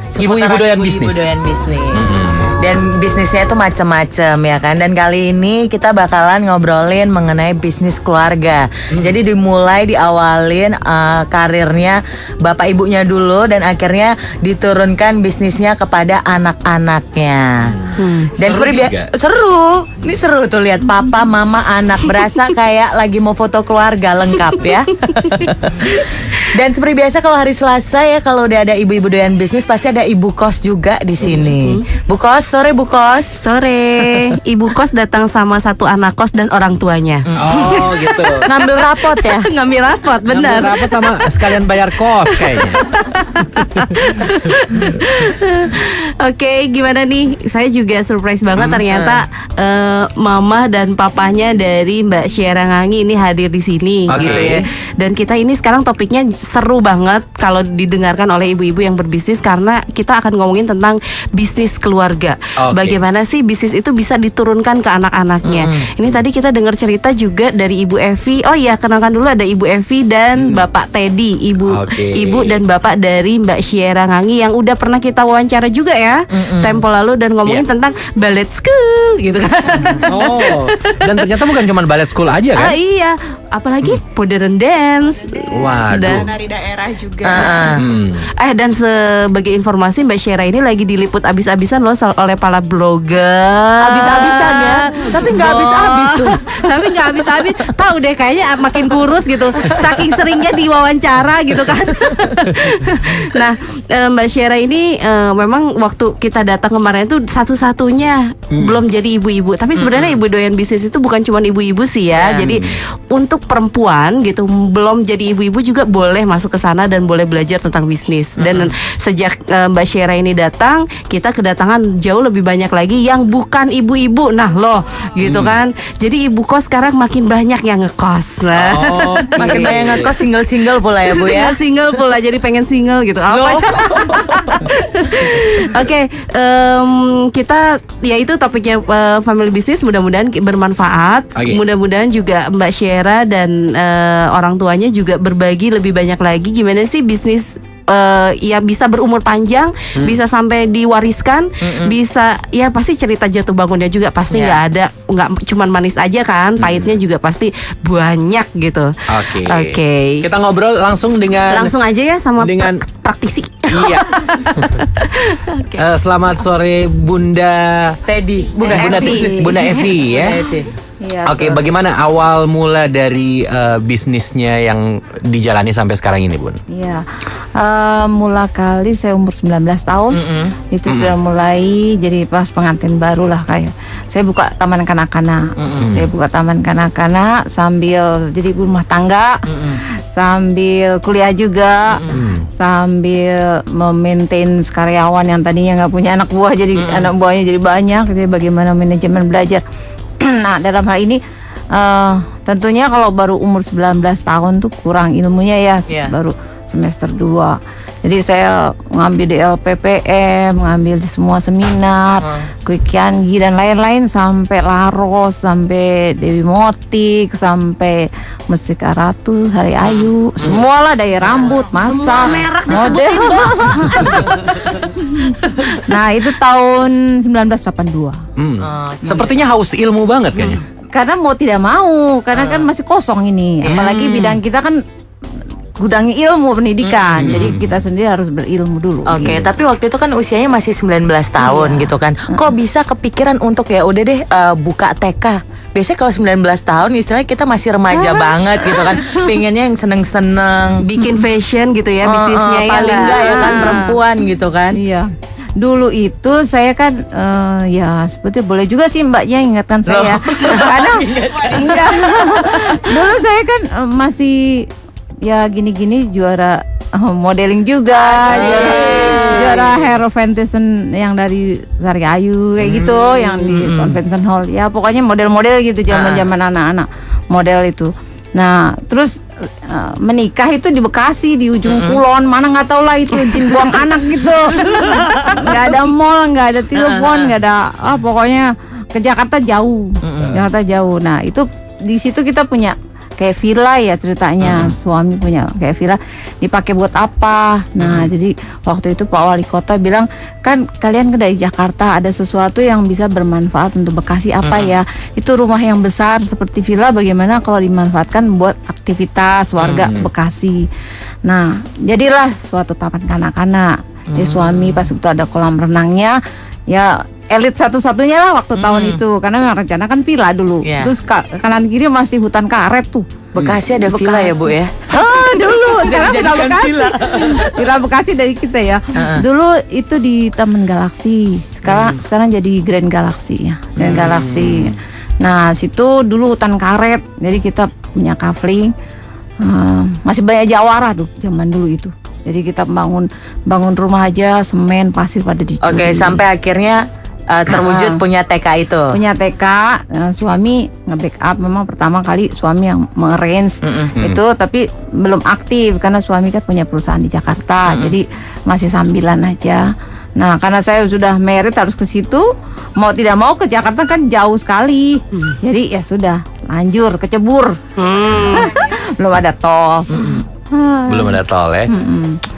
ibu-ibu doyan bisnis. Ibu doyan bisnis. Dan bisnisnya itu macam-macam ya kan. Dan kali ini kita bakalan ngobrolin mengenai bisnis keluarga. Jadi dimulai diawalin uh, karirnya bapak ibunya dulu dan akhirnya diturunkan bisnisnya kepada anak-anaknya. Dan Seru seperti juga. seru. Ini seru tuh lihat papa, mama, anak berasa kayak lagi mau foto keluarga lengkap ya. Dan seperti biasa kalau hari Selasa ya kalau udah ada ibu-ibu doyan bisnis pasti ada ibu kos juga di sini. Bu kos, sore Bu kos. Sore, ibu kos datang sama satu anak kos dan orang tuanya. Oh gitu Ngambil rapot ya. Ngambil rapot, benar. Ngambil rapat sama sekalian bayar kos kayaknya Oke, gimana nih? Saya juga surprise banget Hmm. ternyata eh, mama dan papanya dari Mbak Syera Ngangi ini hadir di sini Oke. gitu ya. Dan kita ini sekarang topiknya seru banget kalau didengarkan oleh ibu-ibu yang berbisnis karena kita akan ngomongin tentang bisnis keluarga. Oke. Bagaimana sih bisnis itu bisa diturunkan ke anak-anaknya. Ini tadi kita dengar cerita juga dari Ibu Evi. Oh iya, kenalkan dulu ada Ibu Evi dan Bapak Teddy, Ibu Oke. Ibu dan Bapak dari Mbak Syera Ngangi yang udah pernah kita wawancara juga ya tempo lalu dan ngomongin Iya. tentang ballet school gitu kan. Oh Dan ternyata bukan cuma ballet school aja ah kan iya, apalagi modern dance. Waduh. Sudah. Dari daerah juga. Hmm. Eh dan sebagai informasi Mbak Syera ini lagi diliput abis-abisan loh oleh para blogger. Habis-habisan ya. Tapi nggak Oh. habis-habis tuh. Tapi nggak habis-habis. Tahu deh kayaknya makin kurus gitu. Saking seringnya diwawancara gitu kan. nah eh, Mbak Syera ini eh, memang waktu kita datang kemarin itu satu-satunya belum jadi ibu-ibu. Tapi sebenarnya ibu doyan bisnis itu bukan cuma ibu-ibu sih ya. Ya. Jadi untuk perempuan gitu belum jadi ibu-ibu juga boleh masuk ke sana dan boleh belajar tentang bisnis. Dan sejak eh, Mbak Syera ini datang, kita kedatangan jauh lebih banyak lagi yang bukan ibu-ibu. Nah, loh, gitu kan. Jadi ibu kos sekarang makin banyak yang ngekos. Nah. Oke. Makin banyak ngekos single-single pula ya Bu ya. Single single pula jadi pengen single gitu. Apa. Oke, em, kita ya itu topiknya eh, family business mudah-mudahan bermanfaat. Oke. Mudah-mudahan juga Mbak Syera dan eh, orang tuanya juga berbagi lebih banyak lagi gimana sih bisnis eh, ya bisa berumur panjang, bisa sampai diwariskan, bisa ya pasti cerita jatuh bangunnya juga pasti Ya. nggak ada nggak cuman manis aja kan, pahitnya juga pasti banyak gitu. Oke. Oke. Kita ngobrol langsung dengan Langsung aja ya sama dengan- prak- praktisi. Iya. Eh, selamat sore Bunda Teddy. Bukan Bunda Evi. Bunda Evi ya. Teddy. Iya, Oke, betul. bagaimana awal mula dari eh, bisnisnya yang dijalani sampai sekarang ini, Bun? Iya. Eh, mula kali saya umur 19 tahun. Mm-mm. Itu sudah mulai jadi pas pengantin baru lah kayak. Saya buka taman kanak-kanak. Saya buka taman kanak-kanak sambil jadi ibu rumah tangga. Sambil kuliah juga. Hmm. Sambil memaintain karyawan yang tadinya nggak punya anak buah jadi anak buahnya jadi banyak. Jadi bagaimana manajemen belajar. Nah, dalam hal ini eh, tentunya kalau baru umur 19 tahun tuh kurang ilmunya ya Iya. baru semester 2. Jadi saya ngambil di LPPM, ngambil di semua seminar, Quick Yangi dan lain-lain sampai Laros, sampai Dewi Motik, sampai Mustika Ratu, Hari Ayu, semualah daya rambut, masa, model. nah, itu tahun 1982. Hmm. Oh, Sepertinya haus ilmu banget kayaknya. Karena mau tidak mau, karena kan masih kosong ini. Apalagi Hmm. bidang kita kan gudangnya ilmu pendidikan. Jadi kita sendiri harus berilmu dulu. Oke, gitu. tapi waktu itu kan usianya masih 19 tahun Iya. gitu kan. Kok bisa kepikiran untuk ya udah deh eh, buka TK? Biasanya kalau 19 tahun istilahnya kita masih remaja banget gitu kan. Pengennya yang seneng-seneng. Bikin fashion gitu ya bisnisnya eh, ya paling enggak ya kan Ah. perempuan gitu kan. Iya. Dulu itu saya kan eh, ya sebetulnya boleh juga sih mbaknya ingatkan saya. Karena enggak. Dulu saya kan eh, masih ya gini-gini juara eh, modeling juga, juara juara Hero Fantasy yang dari Sari Ayu kayak gitu, yang di Convention Hall. Ya pokoknya model-model gitu zaman-zaman anak-anak model itu. Nah, terus eh, menikah itu di Bekasi di ujung kulon. Mana nggak tahu lah itu izin buang anak gitu. Nggak ada mall nggak ada telepon nggak ada ah pokoknya ke Jakarta jauh. Jakarta jauh. Nah itu di situ kita punya kayak villa ya ceritanya. Suami punya kayak villa. Dipakai buat apa? Nah jadi waktu itu Pak Wali Kota bilang kan kalian kan dari Jakarta ada sesuatu yang bisa bermanfaat untuk Bekasi apa ya? Itu rumah yang besar seperti villa bagaimana kalau dimanfaatkan buat aktivitas warga Bekasi? Nah jadilah suatu taman kanak-kanak. Jadi suami pas itu ada kolam renangnya ya elit satu-satunya lah waktu tahun itu. Karena memang rencana kan villa dulu. Iya. terus ka- kanan kiri masih hutan karet tuh. Bekasi ada villa ya bu ya? Oh dulu. Sekarang villa Bekasi. villa. Villa Bekasi dari kita ya. Dulu itu di Taman Galaksi. Sekarang sekarang jadi Grand Galaxy ya. Grand Galaxy. Nah situ dulu hutan karet. Jadi kita punya kafling Eh, Masih banyak jawara tuh zaman dulu itu. Jadi kita bangun bangun rumah aja semen pasir pada dicuri. Oke sampai akhirnya uh, terwujud Ah. punya TK itu. punya TK eh, suami nge-backup. Memang pertama kali suami yang mengarrange itu tapi belum aktif karena suami kan punya perusahaan di Jakarta. Jadi masih sambilan aja. Nah karena saya sudah merit harus ke situ mau tidak mau ke Jakarta kan jauh sekali. Jadi ya sudah lanjur ke Cebur Hmm. belum ada tol. Ah, Belum ada tol ya. mm-mm.